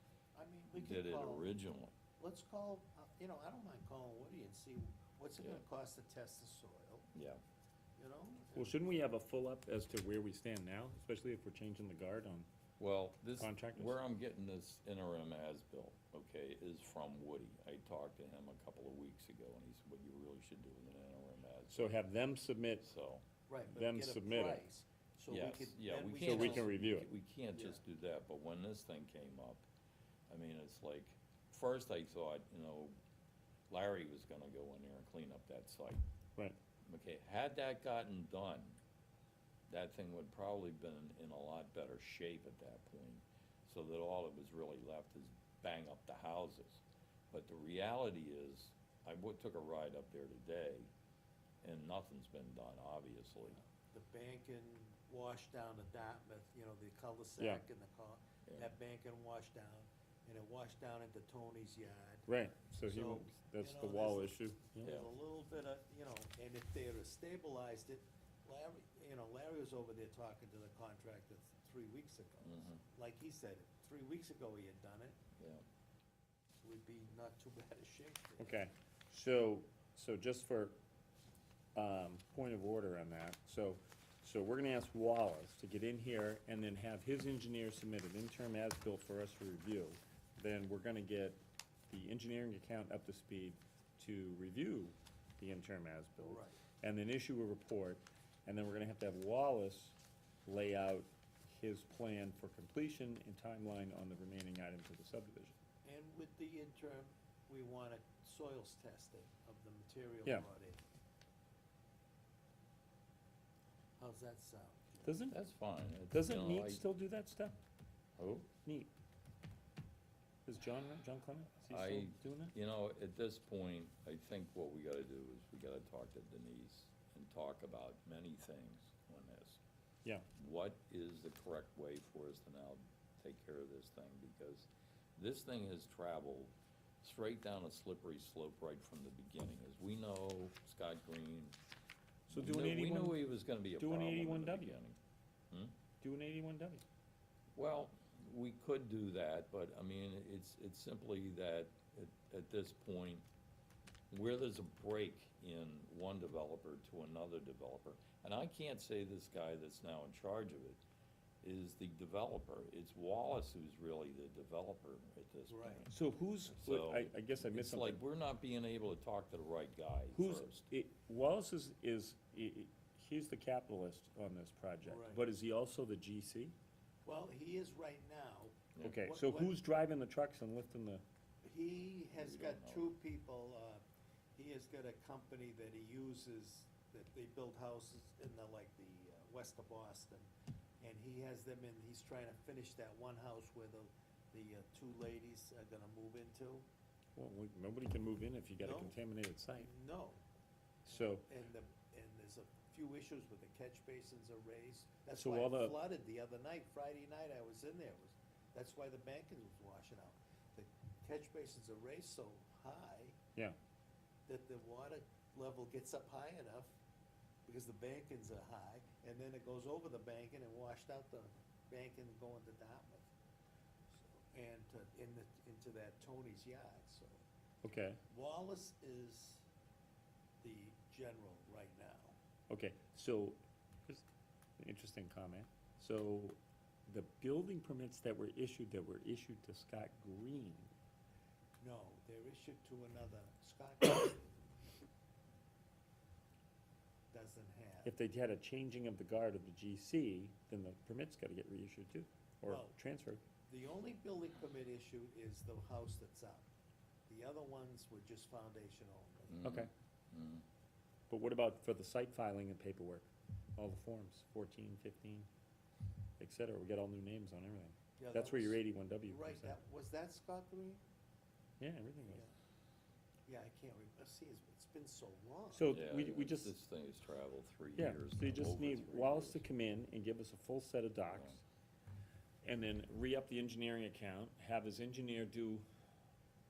I mean, we did could it call, originally. let's call, uh, you know, I don't mind calling Woody and see what's it Yeah. gonna cost to test the soil, Yeah. you know? Well, shouldn't we have a full up as to where we stand now, especially if we're changing the guard on, Well, this, Contractors. where I'm getting this interim as-built, okay, is from Woody. I talked to him a couple of weeks ago, and he said, what you really should do is an interim as, so have them submit, so. Right, but them get a submit it. price, so we Yes, could, yeah, then we so can. we can review it. We can't just do that, but when this thing came up, I mean, it's like, first I thought, you know, Larry was gonna go in there and clean up that site. Right. Okay, had that gotten done, that thing would probably been in a lot better shape at that point, so that all that was really left is bang up the houses. But the reality is, I wa- took a ride up there today, and nothing's been done, obviously. The bank and wash down to Dartmouth, you know, the cul-de-sac and the car, Yeah. that bank and wash down, and it washed down into Tony's yard. right, so he, So, won't- that's you the know, wall there's- issue. Yeah. There's a little bit of, you know, and if they had stabilized it, Larry, you know, Larry was over there talking to the contractor th- three weeks ago. Mm-hmm. Mhm. Like he said, three weeks ago he had done it, Yeah. we'd be not too bad a shape. there. Okay, so, so just for, um, point of order on that, so, so we're gonna ask Wallace to get in here and then have his engineer submit an interim as-built for us to review. Then we're gonna get the engineering account up to speed to review the interim as-built. Right. And then issue a report, and then we're gonna have to have Wallace lay out his plan for completion and timeline on the remaining items of the subdivision. And with the interim, we want a soils testing of the material Yeah. brought in. How's that sound? Doesn't, That's fine. It's, you doesn't know, I- NEAT still do that stuff? Who? Neat. Is John, John Clement, is he I- still doing that? You know, at this point, I think what we gotta do is we gotta talk to Denise and talk about many things on this. Yeah, What is the correct way for us to now take care of this thing? Because this thing has traveled straight down a slippery slope right from the beginning. As we know, Scott Green. so we do an knew- We knew eighty-one, he was gonna be a do an problem in the 81W. beginning. do an eighty-one W. Well, we could do that, but I mean, it's, it's simply that at, at this point, where there's a break in one developer to another developer, and I can't say this guy that's now in charge of it is the developer. It's Wallace who's really the developer at this point. Right. So who's, wait, So, I, I guess I missed It's like, something. we're not being able to talk to the right guy Who's, first. it, Wallace is, is, i- i- he's the capitalist on this project, Right. but is he also the GC? Well, he is right now, Yeah. Okay, What- so what- who's driving the trucks and lifting the, He has We got don't know. two people, uh, he has got a company that he uses, that they build houses in the, like, the, uh, west of Boston. And he has them in, he's trying to finish that one house where the, the, uh, two ladies are gonna move into. well, we- nobody can move in if you got a No. contaminated site. No, So, and the, and there's a few issues with the catch basins are raised. That's So why all the- it flooded the other night, Friday night I was in there, It was, that's why the banking was washing out. The catch basins are raised so high yeah, that the water level gets up high enough, because the bankings are high, and then it goes over the banking and washed out the banking going to Dartmouth. So, And to, in the, into that Tony's yard, so okay, Wallace is the general right now. okay, so, here's an interesting comment. So, the building permits that were issued, that were issued to Scott Green, No, they're issued to another, Scott doesn't have. if they had a changing of the guard of the GC, then the permit's gotta get reissued too, or Well- transferred. The only building permit issue is the house that's up. The other ones were just foundation only. Okay. Mhm. But what about for the site filing and paperwork? All the forms, fourteen, fifteen, et cetera, we got all new names on everything. Yeah, That's that where your was- eighty-one W Right, comes in. that, was that Scott Green? Yeah, everything was. Yeah, I can't remember, see, it's, it's been so long. So Mm-hmm. Yeah, we, we it's- just, This thing has traveled three yeah, years. so you now, just over need three Wallace to years. come in and give us a full set of docs. And then re-up the engineering account, have his engineer do